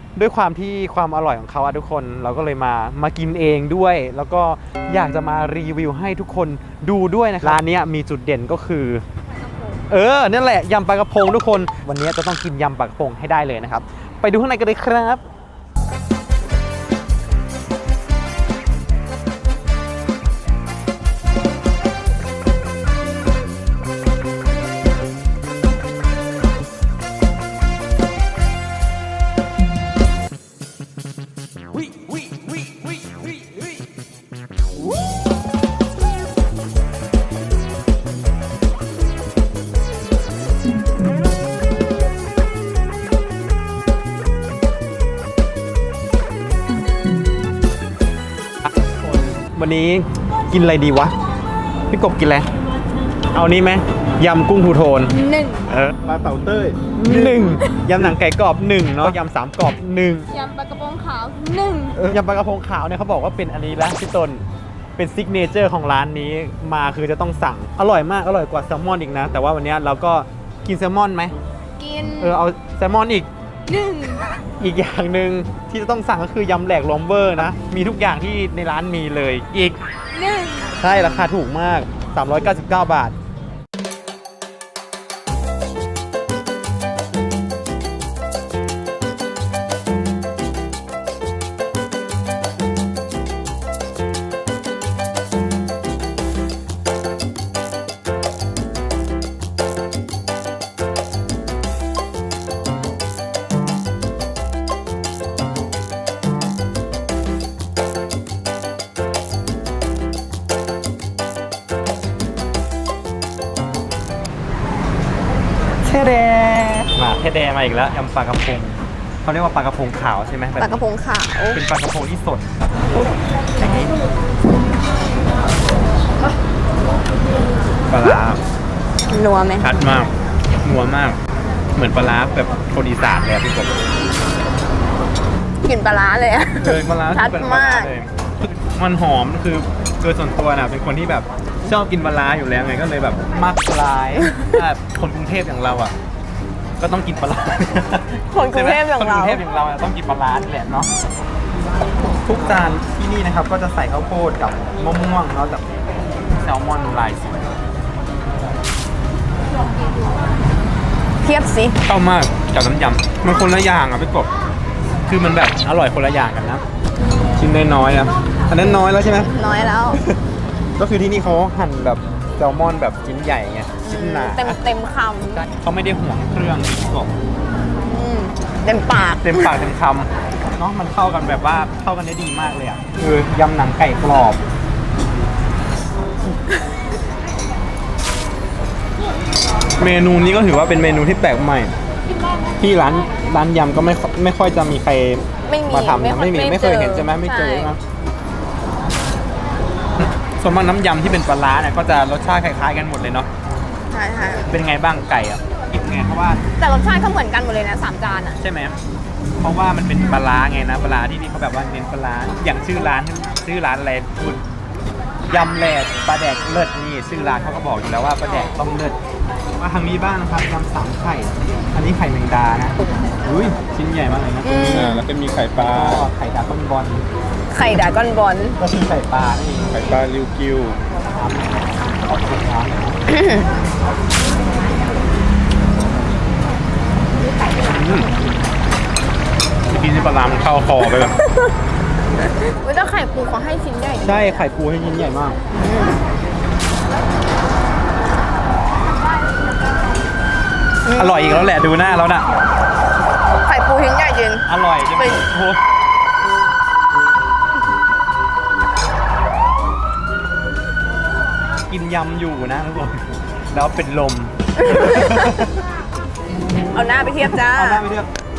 ด้วยความที่ความอร่อยของเขาอะทุกคนเราก็เลยมามากินเองด้วย แล้วก็อยากจะมารีวิวให้ทุกคนดูด้วยนะครับร้านนี้มีจุดเด่นก็คือ เออนั่นแหละยำปลากระพงทุกคน วันนี้จะต้องกินยำปลากระพงให้ได้เลยนะครับ ไปดูข้างในกันเลยครับ วันนี้กินอะไรดีวะ พี่กบกินอะไร เอานี้ไหมยำกุ้งทูโทนหนึ่งเออปลาเต่าเต้ยหนึ่งยำหนังไก่กรอบหนึ่งเนาะยำสามกรอบหนึ่งยำปลากระพงขาวหนึ่งยำปลากระพงขาวเนี่ยเขาบอกว่าเป็นอันนี้ละพี่ต้นเป็นซิกเนเจอร์ของร้านนี้มาคือจะต้องสั่งอร่อยมากอร่อยกว่าแซลมอนอีกนะ แต่ว่าวันนี้เราก็กินแซลมอนไหมกินเออเอาแซลมอนอีก หนึ่งอีกอย่างหนึ่งที่จะต้องสั่งก็คือยำแหลกลอมเบอร์นะ มีทุกอย่างที่ในร้านมีเลยอีกหนึ่งใช่ราคาถูกมาก 399 บาท เทเดมาเทเดมาอีกแล้วยำปลากระพงเขาเรียกว่าปลากระพงขาวใช่ไหมปลากระพงขาวเป็นปลากระพงที่สดอย่างนี้ปลาร้านัวไหมชัดมากนัวมาก เหมือนปลาร้าแบบคนอีสานเลยอะพี่กบกลิ่นปลาร้าเลยอะเออปลาร้าชัดเป็นปลาร้ามากเลยมันหอมคือโดยส่วนตัวน่ะเป็นคนที่แบบ ชอบกินปลาร้าอยู่แล้วไงก็เลยแบบมักปลาร้าถ้าคนกรุงเทพอย่างเราอะ ก็ต้องกินปลาร้าคนกรุงเทพอย่างคนกเรารุงเทพอย่างเราอะต้องกินปลาร้านี่แหละเนาะทุกจานที่นี่นะครับ ก็จะใส่ข้าวโพดกับมะม่วงเนาะกับแซลมอนลายสวยเทียบสิเข้ามากกับน้ำยำมันคนละอย่างอะพี่กบคือมันแบบอร่อยคนละอย่างกันนะชิ้นน้อยๆอะอันนั้นน้อยแล้วใช่ไหมน้อยแล้ว ก็คือที่นี่เขาหั่นแบบแซลมอนแบบชิ้นใหญ่ไงชิ้นหนาเต็มเต็มคเขาไม่ได้ห่วงเครื่องพี่กบำอืมเต็มปาก เต็มปากเต็มคำเนาะมันเข้ากันแบบว่าเข้ากันได้ดีมากเลยอะคือยำหนังไก่กรอบ เมนูนี้ก็ถือว่าเป็นเมนูที่แปลกใหม่ ที่ร้านร้านยำก็ไม่ค่อยไม่ค่อยจะมีใครไม่มีมาทำนะไม่มีไม่เคยเห็นใช่ไหมไม่เจอใช่นะ ส่วนมากน้ำยำที่เป็นปลาร้าเนี่ยก็จะรสชาติคล้ายๆกันหมดเลยเนาะใช่ใช่เป็นไงบ้างไก่อะอีกไงเพราะว่าแต่รสชาติก็เหมือนกันหมดเลยนะสามจานอะใช่ไหมเพราะว่ามันเป็นปลาร้าไงนะปลาร้าที่นี่เขาแบบว่าเน้นปลาร้าอย่างชื่อร้านชื่อร้านอะไรพูดยำแหลกปลาแดกเลิศนี่ชื่อร้านเขาก็บอกอยู่แล้วว่าปลาแดกต้องเลิศมาทางนี้บ้างนะครับยำสามไข่อันนี้ไข่แมงดานะอุ้ยชิ้นใหญ่มากเลยนะ อืม อ่าแล้วก็มีไข่ปลา ก็ไข่ดาก้อนบอล ไข่ดราก้อนบอลก็คือไข่ปลานี่ไข่ปลาริวกิวครับขอบคุณครับอืมกินที่ปลาร้ามันเข้าคอไปแบบวิแต่ไข่ปูเขาให้ชิ้นใหญ่ใช่ไข่ปูให้ชิ้นใหญ่มาก อร่อยอีกแล้วแหละดูหน้าแล้วน่ะ ไข่ปูชิ้นใหญ่จริง อร่อยใช่ไหมไปโอ้โห กินยำอยู่นะทุกคนแล้วเป็นลมเอาหน้าไปเทียบจ้าเอาหน้าไปเลือก